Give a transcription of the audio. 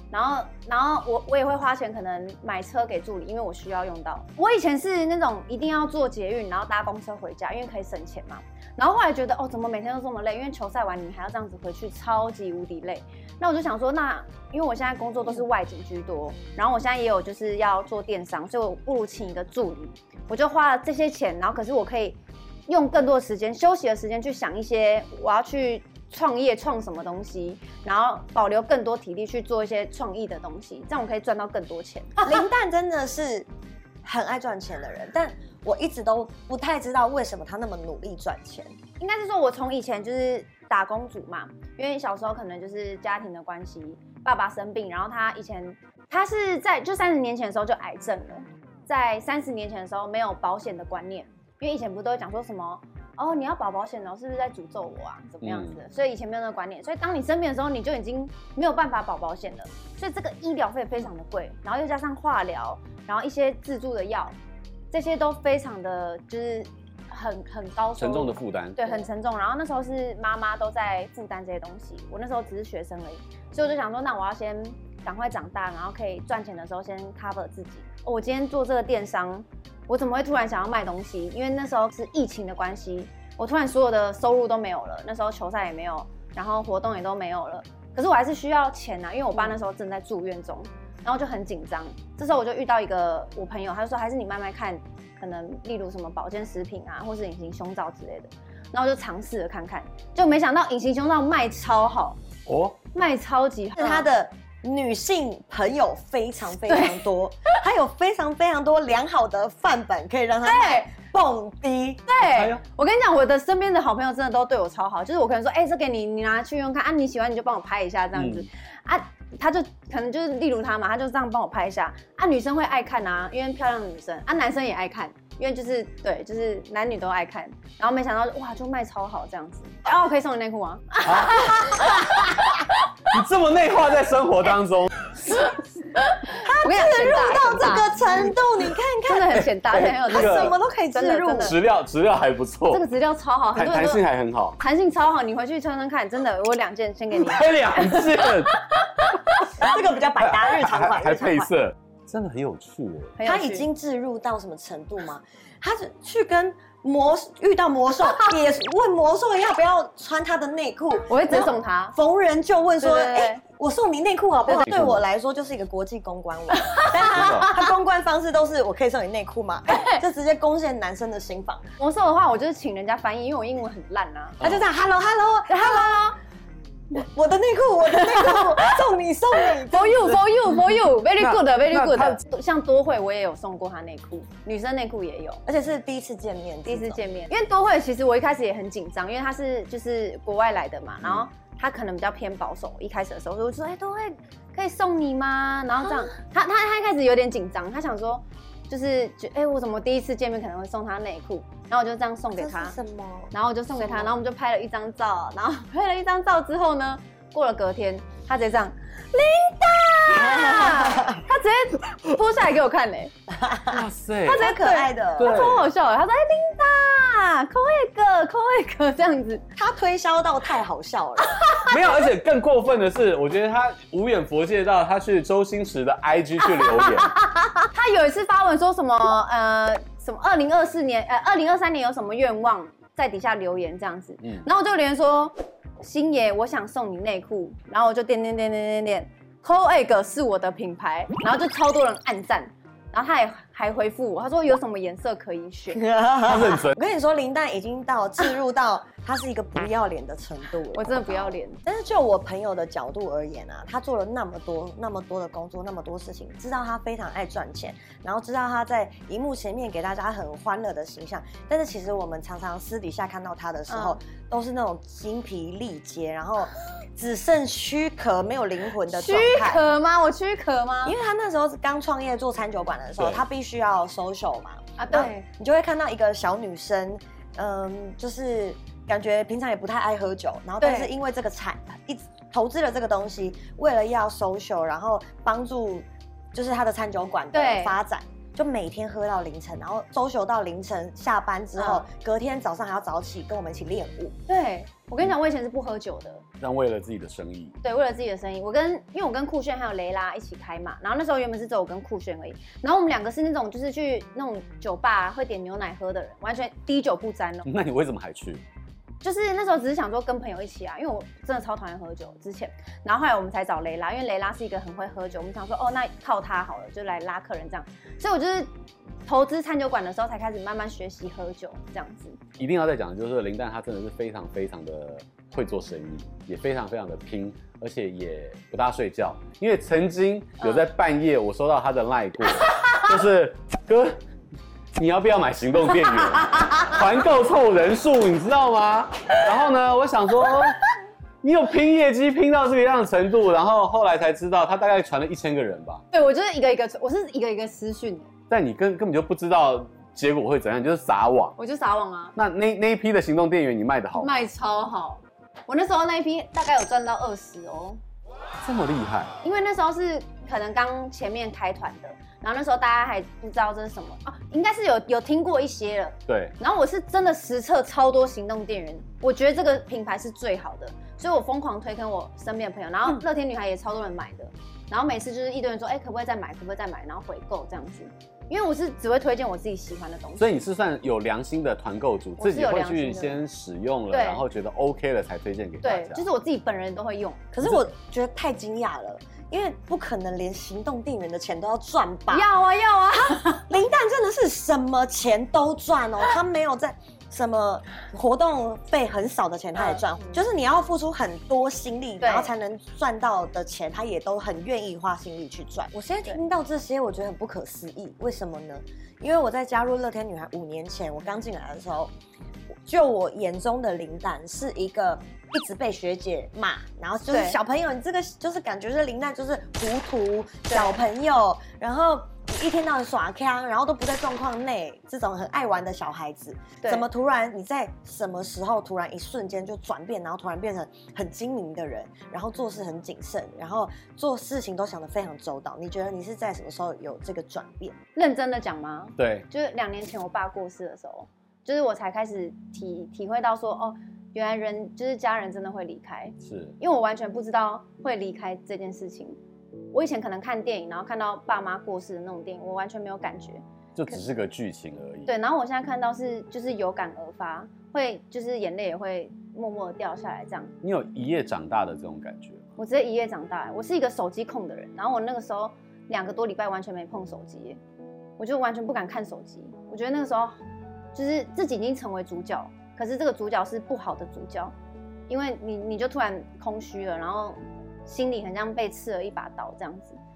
然后然后我我也会花钱可能买车给助理，因为我需要用到。我以前是那种一定要坐捷运，然后搭公车回家，因为可以省钱嘛。然后后来觉得哦，怎么每天都这么累？因为球赛完你还要这样子回去，超级无敌累。那我就想说，那因为我现在工作都是外景居多，然后我现在也有就是要做电商，所以我不如请一个助理，我就花了这些钱，然后可是我可以用更多的时间、休息的时间去想一些我要去创业创什么东西，然后保留更多体力去做一些创意的东西，这样我可以赚到更多钱。哦林蛋真的是很爱赚钱的人，但我一直都不太知道为什么他那么努力赚钱。应该是说，我从以前就是打工族嘛，因为小时候可能就是家庭的关系，爸爸生病，然后他以前他是在就三十年前的时候就癌症了，在三十年前的时候没有保险的观念，因为以前不都会讲说什么哦你要保保险哦，是不是在诅咒我啊，怎么样子嗯的？所以以前没有那个观念，所以当你生病的时候，你就已经没有办法保保险了，所以这个医疗费非常的贵，然后又加上化疗，然后一些自助的药，这些都非常的就是很很高收入沉重的负担。对，很沉重。然后那时候是妈妈都在负担这些东西，我那时候只是学生而已，所以我就想说，那我要先赶快长大，然后可以赚钱的时候先 cover 自己。哦我今天做这个电商，我怎么会突然想要卖东西？因为那时候是疫情的关系，我突然所有的收入都没有了，那时候球赛也没有，然后活动也都没有了。可是我还是需要钱啊，因为我爸那时候正在住院中，然后就很紧张。这时候我就遇到一个我朋友，他就说还是你慢慢看，可能例如什么保健食品啊，或是隐形胸罩之类的。然后我就尝试了看看，就没想到隐形胸罩卖超好，哦，卖超级好。是他的女性朋友非常非常多，他有非常非常多良好的范本可以让他对蹦迪。哎对呀，我跟你讲，我的身边的好朋友真的都对我超好，就是我可能说，哎、这给你，你拿去用看啊，你喜欢你就帮我拍一下这样子、嗯啊，他就可能就是例如他嘛，他就这样帮我拍一下啊，女生会爱看啊，因为漂亮的女生啊，男生也爱看。因为就是对，就是男女都爱看，然后没想到哇，就卖超好这样子。然后我可以送你内裤吗？你这么内化在生活当中，我跟你讲，钱到大钱大啊这个程度，你看真看的很显大，而且很有他哦这个什么都可以置真的入真。的质量质量还不错，哎这个质量超好，很弹多人弹都性还很好，弹性超好，你回去穿穿看，真的，我两件先给你。拍两 件，这个比较百搭日常还款，还日常配款。色，真的很有趣很哎。有他趣已经置入到什么程度吗？他是去跟魔遇到魔 兽，也是问魔兽要不要穿他的内裤，我会直接送他。逢人就问说：“对对对哎、我送你内裤好不好？”对对对对我来说就是一个国际 公关网，但他他公关方式都是我可以送你内裤吗？哎就直接攻陷男生的心房。哦 魔兽的话，我就是请人家翻译，因为我英文很烂啊。他就这样，Hello Hello，然后呢，我的内裤，我的 内裤，送你送你。 For you, for you, for you, very 那 good, very 那 good。像多惠，我也有送过她内裤，女生内裤也有。而且是第一次见面，第一次见面，因为多惠其实我一开始也很紧张，因为她是就是国外来的嘛，然后她可能比较偏保守，一开始的时候我就说，哎、多惠可以送你吗？然后这样，她她她一开始有点紧张，她想说就是觉，哎、我怎么第一次见面可能会送她内裤？然后我就这样送这给是她，什么？然后我就送给他，然后我们就拍了一张照，然后拍了一张照之后呢，过了隔天，他直接这样，琳达， 他 直接脱下来给我看嘞，哇塞，他直接超可爱的对他超好笑的，他说哎，琳达，扣一个，扣一个这样子，他推销到太好笑了， 没有，而且更过分的是，我觉得他无眼佛界到他去周星驰的 IG 去留言，他有一次发文说什么呃什么二零二四年呃二零二三年有什么愿望，在底下留言这样子，嗯然后我就留言说星爷我想送你内裤，然后我就点点点点点点，Co Egg 是我的品牌，然后就超多人暗赞，然后他也还回复我，他说有什么颜色可以选， 他认真。我跟你说，林丹已经到置入到他是一个不要脸的程度了。我真的不要脸，但是就我朋友的角度而言啊，他做了那么多、那么多的工作，那么多事情，知道他非常爱赚钱，然后知道他在荧幕前面给大家很欢乐的形象。但是其实我们常常私底下看到他的时候，嗯都是那种精疲力竭，然后只剩躯壳没有灵魂的躯状态。壳吗？我躯壳吗因？为他那时候是刚创业做餐酒馆的时候，对他必须要 social 嘛，啊，然后对，你就会看到一个小女生，嗯，就是感觉平常也不太爱喝酒，然后对但是因为这个产一直投资了这个东西，为了要 social，然后帮助就是她的餐酒馆的对发展。就每天喝到凌晨，然后 social 到凌晨，下班之后，隔天早上还要早起跟我们一起练舞。对我跟你讲，我以前是不喝酒的，但为了自己的生意，对，为了自己的生意，我跟因为我跟酷炫还有雷拉一起开嘛，然后那时候原本是只有我跟酷炫而已，然后我们两个是那种就是去那种酒吧会点牛奶喝的人，完全滴酒不沾哦。那你为什么还去？就是那时候只是想说跟朋友一起啊，因为我真的超讨厌喝酒之前，然后后来我们才找雷拉，因为雷拉是一个很会喝酒，我们想说哦那靠他好了，就来拉客人这样，所以我就是投资餐酒馆的时候才开始慢慢学习喝酒这样子。一定要再讲，就是林丹他真的是非常非常的会做生意，也非常非常的拼，而且也不大睡觉。因为曾经有在半夜我收到他的赖过，就是 哥，你要不要买行动电源？团购凑人数，你知道吗？然后呢，我想说。你有拼业绩拼到这个样的程度，然后后来才知道他大概传了一千个人吧，对我就是一个一个，我是一个一个私讯，但你根根本就不知道结果会怎样，你就是撒网。我就撒网啊，那那那一批的行动电源你卖的好吗？卖超好，我那时候那一批大概有赚到二十哦。这么厉害，因为那时候是可能刚前面开团的，然后那时候大家还不知道这是什么哦、应该是有有听过一些了。对。然后我是真的实测超多行动电源，我觉得这个品牌是最好的，所以我疯狂推坑我身边的朋友，然嗯后乐天女孩也超多人买的，然后每次就是一堆人说，哎、可不可以再买，可不可以再买，然后回购这样子，因为我是只会推荐我自己喜欢的东西。所以你是算有良心的团购主，我是自己有会良心去的先使用了，对然后觉得 OK 了才推荐给大对家。，就是我自己本人都会用，可是我觉得太惊讶了，因为不可能连行动电源的钱都要赚吧？要啊要啊，林丹真的是什么钱都赚 哦，他没有在什么活动费很少的钱他也赚，嗯就是你要付出很多心力，对然后才能赚到的钱，他也都很愿意花心力去赚。我现在听到这些，我觉得很不可思议，为什么呢？因为我在加入乐天女孩五年前，我刚进来的时候，就我眼中的林丹是一个。一直被学姐骂，然后就是对小朋友，你这个就是感觉是林丹就是糊涂对小朋友，然后一天到晚耍腔，然后都不在状况内，这种很爱玩的小孩子，对怎么突然你在什么时候突然一瞬间就转变，然后突然变成很精明的人，然后做事很谨慎，然后做事情都想得非常周到？你觉得你是在什么时候有这个转变？认真的讲吗？对就是两年前我爸过世的时候，就是我才开始体体会到说，哦，原来人就是家人真的会离开，是因为我完全不知道会离开这件事情。我以前可能看电影，然后看到爸妈过世的那种电影，我完全没有感觉。就只是个剧情而已。对，然后我现在看到是就是有感而发，会就是眼泪也会默默地掉下来这样。你有一夜长大的这种感觉吗？我直接一夜长大，我是一个手机控的人。然后我那个时候两个多礼拜完全没碰手机，我就完全不敢看手机。我觉得那个时候就是自己已经成为主角，可是这个主角是不好的主角，因为你你就突然空虚了，然后心里很像被刺了一把刀这样子。